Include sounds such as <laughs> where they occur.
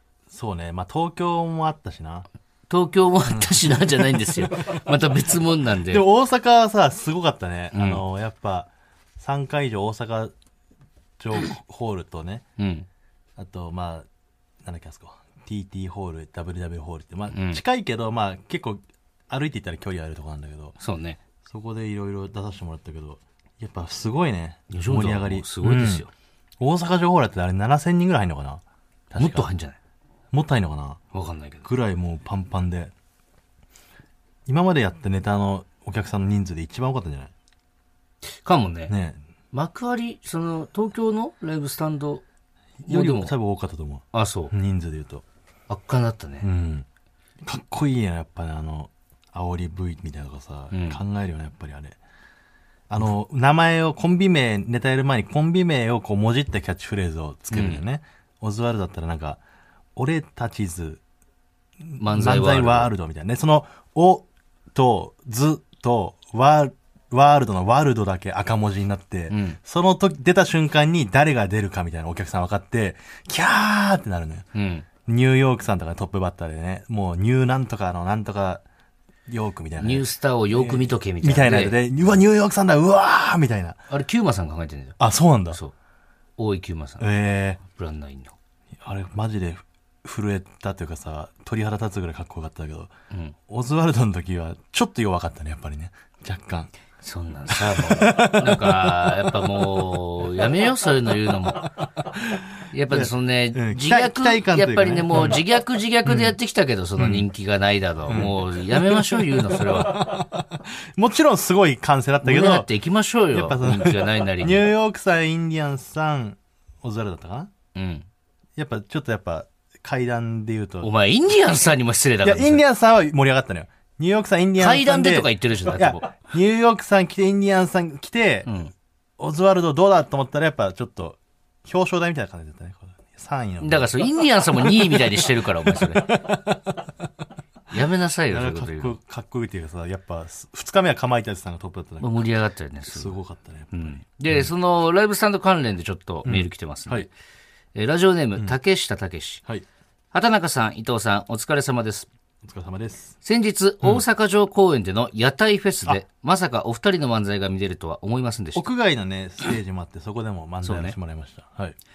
そうね。まあ、東京もあったしな。東京もあったしな、じゃないんです <laughs> よ。また別もんなんで。でも、大阪はさ、すごかったね。あの、やっぱ、3会場大阪城ホールとね、うん。あと、まあ、なんだっけ、あそこ。TT ホール、WW ホールって、まあ、近いけど、まあ、結構、歩いていったら距離あるとこなんだけど、そうね。そこでいろいろ出させてもらったけど、やっぱすごいね。吉盛本り上はがもり。うすごいですよ。うん。大阪城ホールだってあれ7000人ぐらい入んのかな確かもっと入んじゃないもったいのかなわかんないけど。ぐらいもうパンパンで今までやったネタのお客さんの人数で一番多かったんじゃないかもね。ね幕張、その、東京のライブスタンドえよよりりもも、多分多かったと思あ、そうう。人数で言うと圧巻だったね。うんかっこいいややっぱねあの煽り V みたいなのがさ、うん考えるよねやっぱりあれあの名前をコンビ名ネタやる前にコンビ名をこうもじったキャッチフレーズをつけるんだよね、オズワルドだったらなんか「俺たちず漫漫才才はあるワールドみたいなね。その、おと、ずと、ワーワールドのワールドだけ赤文字になって、んその時出た瞬間に誰が出るかみたいなお客さん分かって、キャーってなるのよ。うん。ニューヨークさんとかトップバッターでね、もうニューなんとかのなんとかヨークみたいなね、ニュースターをよく見とけみたいな。みたいなので、うわ、ニューヨークさんだ、うわーみたいな。あれ、キューマさんが考えてるんだよ。あ、そうなんだ。そう。大井キューマさん。えプランナインの。ー、あれマジで震えたというかさ、鳥肌立つぐらいかっこよかったけど、うん。オズワルドの時はちょっと弱かったね、やっぱりね。若干。そんなんさ、もう、なんか、やっぱもう、やめよう、そういうの言うのも。やっぱそのね、うん自期待期待虐、感とやいっうかねぱりね、もう自虐自虐でやってきたけど、その人気がないだろう。もう、やめましょう、言うの、それは。もちろんすごい歓声だっただけけど、ど、っニていきましょうやよっ、ぱその人気がないなりュに。ーヨークさん、インディアンスさん、オズワルドだったかなうん。やっぱちょっとやっぱ階段で言うと。おい前、インディアンスさんにも失礼だかや、ら。インディアンスさんは盛り上がったのよ。ニューヨークさん、インディアンスさん。階段でとか言ってるでしょ、だいってもや、ニューヨークさん来て、インディアンスさん来て、う。うん。オズワルドどうだと思ったらやっぱちょっと表彰台みたいな感じだったね。3位の。だからそれインディアンさんも2位みたいにしてるから、お前 <laughs> それ。やめなさいよ、そういなんうこかとか言っうのこかっこいいっていうかさ、やっぱ2日目はかまいたちさんがトップだったんだまあけど、盛り上がったよね、すすごいごかったね。やっぱうんで、そのライブスタンド関連でちょっとメール来てますんではい。えーラジオネーム、竹下竹志。はい。畑中さん、伊藤さん、お疲れ様です。お疲れ様です。先日、大阪城公園での屋台フェスで、まさかお二人の漫才が見れるとは思いませんでした。屋外のね、ステージもあって、そこでも漫才をしてもらいました。はい。